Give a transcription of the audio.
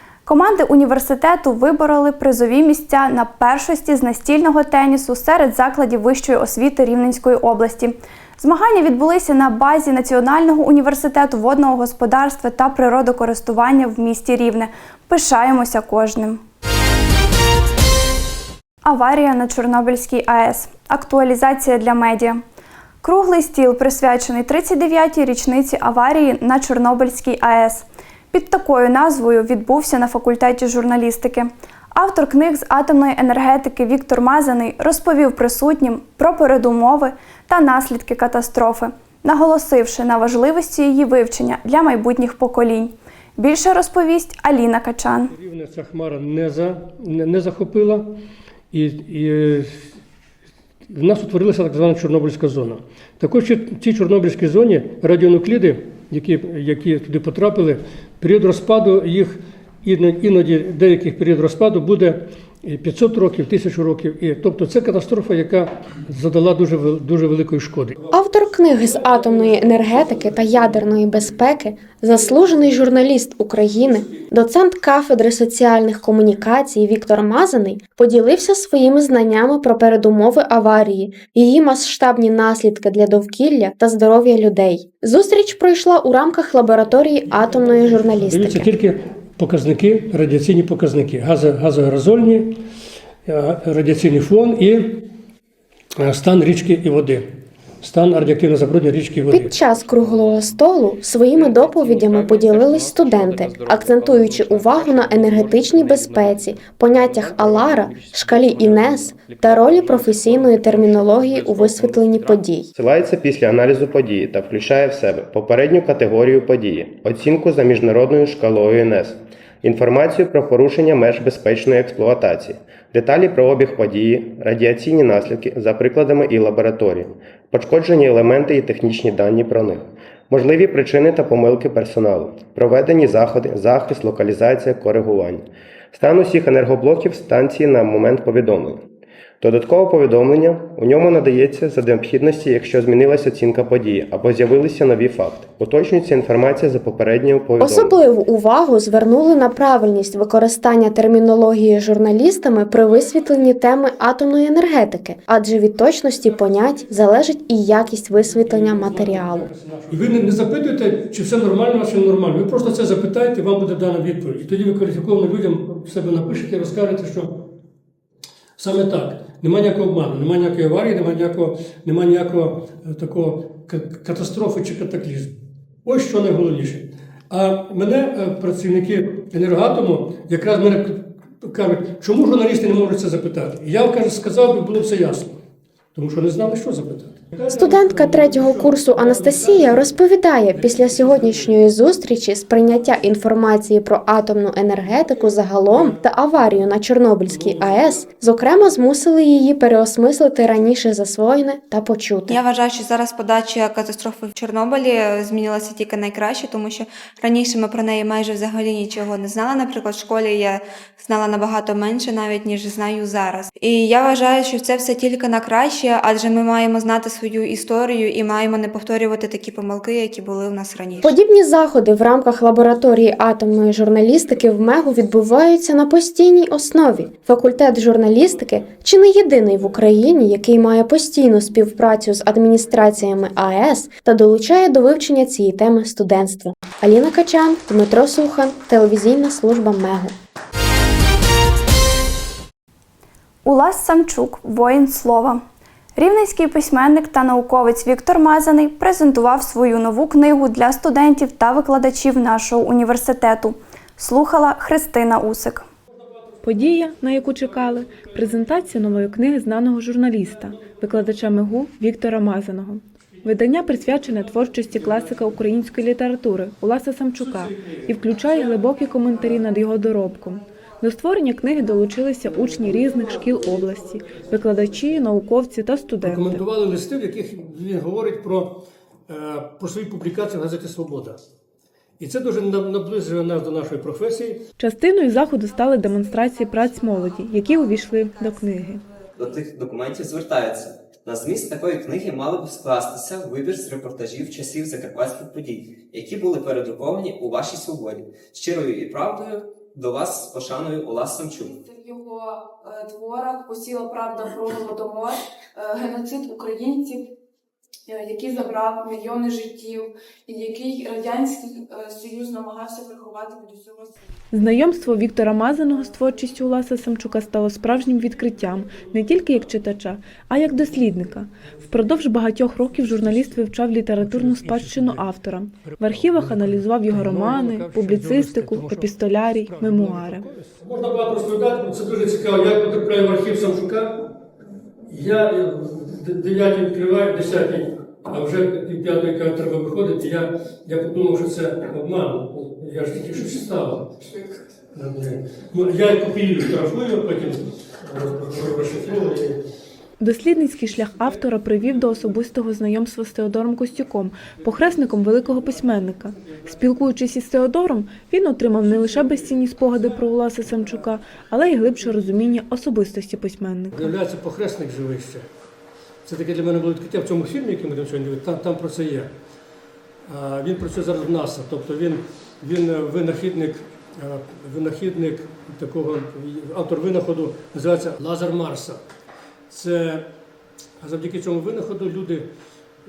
Команди університету вибороли призові місця на першості з настільного тенісу серед закладів вищої освіти Рівненської області. Змагання відбулися на базі Національного університету водного господарства та природокористування в місті Рівне. Пишаємося кожним. Аварія на Чорнобильській АЕС. Актуалізація для медіа. Круглий стіл присвячений 39-й річниці аварії на Чорнобильській АЕС. Під такою назвою відбувся на факультеті журналістики. Автор книг з атомної енергетики Віктор Мазаний розповів присутнім про передумови та наслідки катастрофи, наголосивши на важливості її вивчення для майбутніх поколінь. Більше розповість Аліна Качан. Рівне ця хмара не, за, не, не захопила, і, і е, в нас утворилася так звана Чорнобильська зона. Також в цій Чорнобильській зоні радіонукліди, які, які туди потрапили, період розпаду їх іноді, деяких період розпаду буде 500 років, 1000 років. І, тобто це катастрофа, яка задала дуже, дуже великої шкоди. Автор книги з атомної енергетики та ядерної безпеки, заслужений журналіст України, доцент кафедри соціальних комунікацій Віктор Мазаний поділився своїми знаннями про передумови аварії, її масштабні наслідки для довкілля та здоров'я людей. Зустріч пройшла у рамках лабораторії атомної журналістики. тільки показники, радіаційні показники, газо, газоаерозольні, е, радіаційний фон і е, стан річки і води, стан радіоактивно забруднення річки води. Під час круглого столу своїми доповідями поділились студенти, акцентуючи увагу на енергетичній безпеці, поняттях Алара, шкалі Інес та ролі професійної термінології у висвітленні подій. Силається після аналізу події та включає в себе попередню категорію події, оцінку за міжнародною шкалою НС, інформацію про порушення меж безпечної експлуатації, деталі про обіг події, радіаційні наслідки за прикладами і лабораторії, пошкоджені елементи і технічні дані про них, можливі причини та помилки персоналу, проведені заходи, захист, локалізація, коригування, стан усіх енергоблоків станції на момент повідомлення. Додаткове повідомлення у ньому надається за необхідності, якщо змінилася оцінка події або з'явилися нові факти. Уточнюється інформація за попереднім повідомленням. Особливу увагу звернули на правильність використання термінології журналістами при висвітленні теми атомної енергетики, адже від точності понять залежить і якість висвітлення матеріалу. І ви не, запитуєте, чи все нормально, чи не нормально. Ви просто це запитаєте, вам буде дана відповідь. І тоді ви кваліфікованим людям в себе напишете і розкажете, що саме так. Немає ніякого обману, немає ніякої аварії, немає ніякого, нема ніякого е, такого катастрофи чи катаклізму. Ось що найголовніше. А мене е, працівники енергатому якраз мене кажуть, чому журналісти не можуть це запитати? І я кажу, сказав би, було все ясно. Тому що не знали, що запитати. Студентка третього курсу Анастасія розповідає, після сьогоднішньої зустрічі сприйняття інформації про атомну енергетику загалом та аварію на Чорнобильській АЕС, зокрема, змусили її переосмислити раніше засвоєне та почуте. Я вважаю, що зараз подача катастрофи в Чорнобилі змінилася тільки найкраще, тому що раніше ми про неї майже взагалі нічого не знали. Наприклад, в школі я знала набагато менше, навіть ніж знаю зараз. І я вважаю, що це все тільки на краще, адже ми маємо знати свою історію і маємо не повторювати такі помилки, які були у нас раніше. Подібні заходи в рамках лабораторії атомної журналістики в МЕГУ відбуваються на постійній основі. Факультет журналістики чи не єдиний в Україні, який має постійну співпрацю з адміністраціями АЕС та долучає до вивчення цієї теми студентство. Аліна Качан, Дмитро Сухан, телевізійна служба МЕГУ. Улас Самчук, воїн слова. Рівненський письменник та науковець Віктор Мазаний презентував свою нову книгу для студентів та викладачів нашого університету. Слухала Христина Усик. Подія, на яку чекали, презентація нової книги знаного журналіста, викладача МИГУ Віктора Мазаного. Видання присвячене творчості класика української літератури Уласа Самчука і включає глибокі коментарі над його доробком. До створення книги долучилися учні різних шкіл області, викладачі, науковці та студенти. Рекомендували листи, в яких він говорить про, е, про свої публікації в газеті Свобода. І це дуже наб- наближує нас до нашої професії. Частиною заходу стали демонстрації праць молоді, які увійшли до книги. до тих документів звертаються. На зміст такої книги мали б скластися вибір з репортажів часів закарпатських подій, які були передруковані у вашій свободі. Щирою і правдою до вас з пошаною Олас Самчук. В його е, творах посіла правда про голодомор, е, геноцид українців, який забрав мільйони життів, і який радянський е, союз намагався приховати від усього світу. Знайомство Віктора Мазаного з творчістю Уласа Самчука стало справжнім відкриттям не тільки як читача, а як дослідника. Впродовж багатьох років журналіст вивчав літературну спадщину автора. В архівах аналізував його романи, публіцистику, епістолярій, мемуари. Можна багато розповідати, це дуже цікаво. Я потрапляю в архів Самчука, я дев'ятий відкриваю, 10 а вже п'ятої коли треба виходити. Я, я подумав, що це обман. Я ж тільки щось читав. Ну, я копію штрафую, потім роз- розшифровую. Дослідницький шлях автора привів до особистого знайомства з Теодором Костюком, похресником великого письменника. Спілкуючись із Теодором, він отримав не лише безцінні спогади про Уласа Самчука, але й глибше розуміння особистості письменника. Виявляється, похресник живий ще. Це таке для мене було відкриття в цьому фільмі, який ми там сьогодні там, там про це є. Він працює зараз в НАСА, тобто він, він винахідник, е, винахідник такого, автор винаходу називається Лазар Марса. Це завдяки цьому винаходу люди